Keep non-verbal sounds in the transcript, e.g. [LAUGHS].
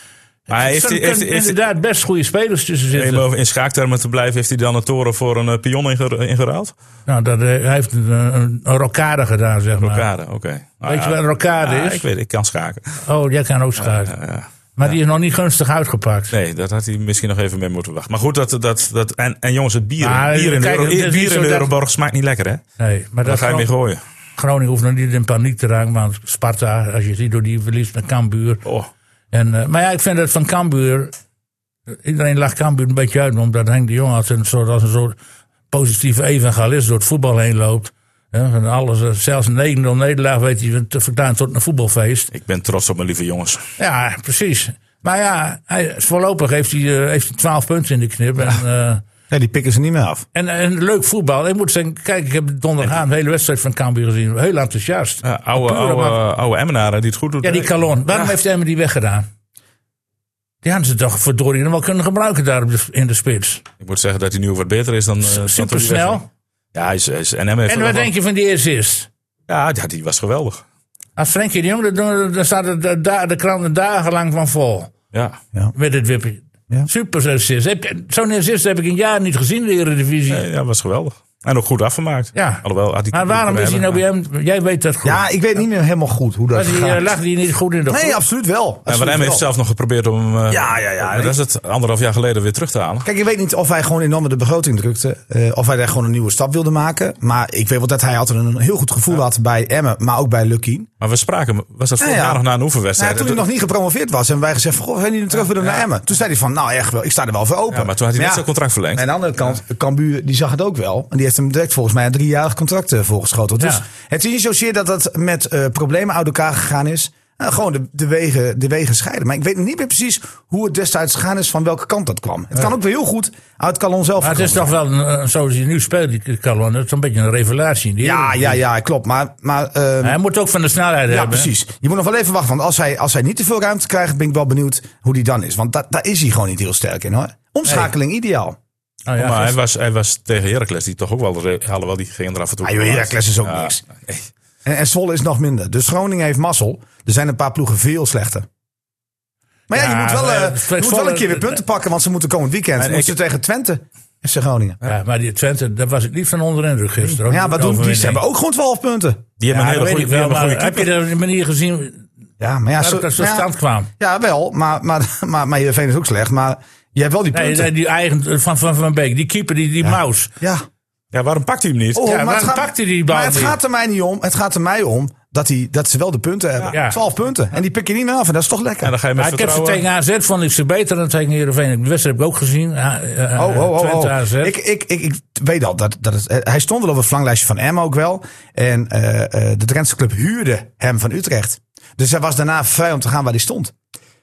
maar hij heeft, er heeft, kunnen heeft, inderdaad best goede spelers tussen zitten. heeft- om in schaaktermen te blijven, heeft hij dan een toren voor een eh, pion inge- ingeruild? Nou, dat, eh, hij heeft een, een, een rokade gedaan, zeg maar. Rokade, oké. Nou Weet je ja, wat een rokade ja, is? Ik weet ik kan schaken. Oh, jij kan ook schaken. Ja. maar die is nog niet gunstig uitgepakt. Nee, dat had hij misschien nog even mee moeten wachten. Maar goed, dat, dat, dat, en, en jongens, het bier, Maar, bier in, kijk, Euro- het is niet bier zo in dat- Euroborg smaakt niet lekker, hè? Nee, maar Dan dat ga je hem Gron- weer gooien. Groningen hoeft nog niet in paniek te raken. Want Sparta, als je ziet door die verlies met Cambuur. Oh. En, eh, maar ja, ik vind dat van Cambuur... eh, Iedereen lacht Cambuur een beetje uit. Omdat Henk de Jong als een soort, als een soort positieve evangelist door het voetbal heen loopt. hè, van alles, eh, zelfs een 9-0 nederlaag weet hij te vertaan tot een voetbalfeest. Ik ben trots op mijn lieve jongens. Ja, precies. Maar ja, hij, voorlopig heeft hij, eh, heeft hij 12 punten in de knip. En, eh, Nee, die pikken ze niet meer af. en, en leuk voetbal. Ik moet zeggen, kijk, ik heb donderdagavond de hele wedstrijd van Cambuur gezien. Heel enthousiast. Ja, oude, Pure oude, man. oude Emmenaren die het goed doet. Ja, die Calon. Waarom heeft Emmen die weggedaan? Die hadden ze toch verdorie nog wel kunnen gebruiken daar op de- in de spits. Ik moet zeggen dat hij nu wat beter is dan... eh, dan toen hij Supersnel. wegging. Ja, hij is... hij is- en hem heeft En er wat nog denk je van die eerste wel- Ja, ja, die was geweldig. Als Frenkie de Jong dat doet, dan staat de, de, da- de kranten dagenlang van vol. Ja. Met dit wipje. Ja. Super assist. Heb je- Zo'n assist heb ik een jaar niet gezien in de Eredivisie. Nee, ja, was geweldig. En ook goed afgemaakt. Ja. Alhoewel, had die Maar waarom is hij nou bij hem? Jij weet dat goed. Ja, ik weet niet meer helemaal goed hoe dat Was hij, eh, gaat. lag hij niet goed in de Nee, groep? absoluut wel. Ja, Absoluut maar hem wel. heeft zelf nog geprobeerd om... hem, eh, Ja, ja, ja. maar Dat is het anderhalf jaar geleden weer terug te halen. Kijk, ik weet niet of hij gewoon enorm de begroting drukte. eh, of hij daar gewoon een nieuwe stap wilde maken. Maar ik weet wel dat hij altijd een heel goed gevoel had bij Emmen, maar ook bij Lucky. Maar we spraken... Was dat vorig Ja, ja. jaar nog na een oefenwedstrijd? Nou, toen hij nog niet gepromoveerd was, hebben wij gezegd: van, Goh, hebben jullie hem terug willen naar Emmen? Toen zei hij van: Nou, echt wel, ik sta er wel voor open. Ja, maar toen had hij net ja, zijn contract verlengd. Aan de andere kant, Cambuur die zag het ook wel. En die heeft hem direct volgens mij een driejarig contract eh, voorgeschoteld. Dus Ja. het is niet zozeer dat dat met eh, problemen uit elkaar gegaan is. Nou, gewoon de, de, wegen, de wegen scheiden. Maar ik weet niet meer precies hoe het destijds gegaan is van welke kant dat kwam. Het kan ook weer heel goed uit Calon zelf Maar het is gekomen toch wel, een, eh, zoals hij nu speelt, die Calon, dat is een beetje een revelatie. in de zijn. Ja, Eredivisie. ja, ja, klopt. Maar, maar ehm, Hij moet ook van de snelheid ja, hebben. precies. Je moet nog wel even wachten. Want als hij, als hij niet te veel ruimte krijgt, ben ik wel benieuwd hoe die dan is. Want da, daar is hij gewoon niet heel sterk in hoor. Omschakeling ideaal. Oh, ja, maar hij gisteren- was, hij was tegen Heracles, die toch ook wel... re- Alhoewel, die ging er af en toe... Ah, joh, Heracles is ook niks. En, en Zwolle is nog minder. Dus Groningen heeft mazzel. Er zijn een paar ploegen veel slechter. Maar ja, Ja, je, moet wel, eh, eh, je moet wel Zwolle- een keer weer punten pakken. Want ze moeten komend weekend. Ze ik- moeten tegen Twente. En ze Groningen. ja, maar die Twente, daar was ik niet van onder indruk gisteren. ook Ja, die wat doen die? overwinning. Ze hebben ook gewoon 12 punten. Die hebben Ja, een dat hele weet goede, die ik wel, hebben een maar goede heb je de manier gezien Ja, maar ja, dat dat ze Ah, ja, stand kwam? ja, wel. Maar, maar, [LAUGHS] maar, maar Heerenveen is ook slecht. Maar je hebt wel die Nee, punten. nee, die eigen eh, van Van, van Beek, die keeper, die, die Maus. ja. Ja, waarom pakt hij hem niet? Oh, Ja, maar waarom het gaat, pakt hij die bal maar het niet? gaat er mij niet om. Het gaat er mij om dat, hij, dat ze wel de punten hebben. Ja. 12 punten. En die pik je niet meer af. En dat is toch lekker. En dan ga je met Maar ik heb ze vertrouwen- tegen AZ vond ik ze beter dan tegen Heerenveen. De wedstrijd heb ik ook gezien. Ah, eh, eh, Oh, oh, oh, Twente oh. AZ. Ik, ik, ik, ik weet al, dat, dat is, eh, hij stond wel op het flanklijstje van Emma ook wel. En eh, eh, de Drentse club huurde hem van Utrecht. Dus hij was daarna vrij om te gaan waar hij stond.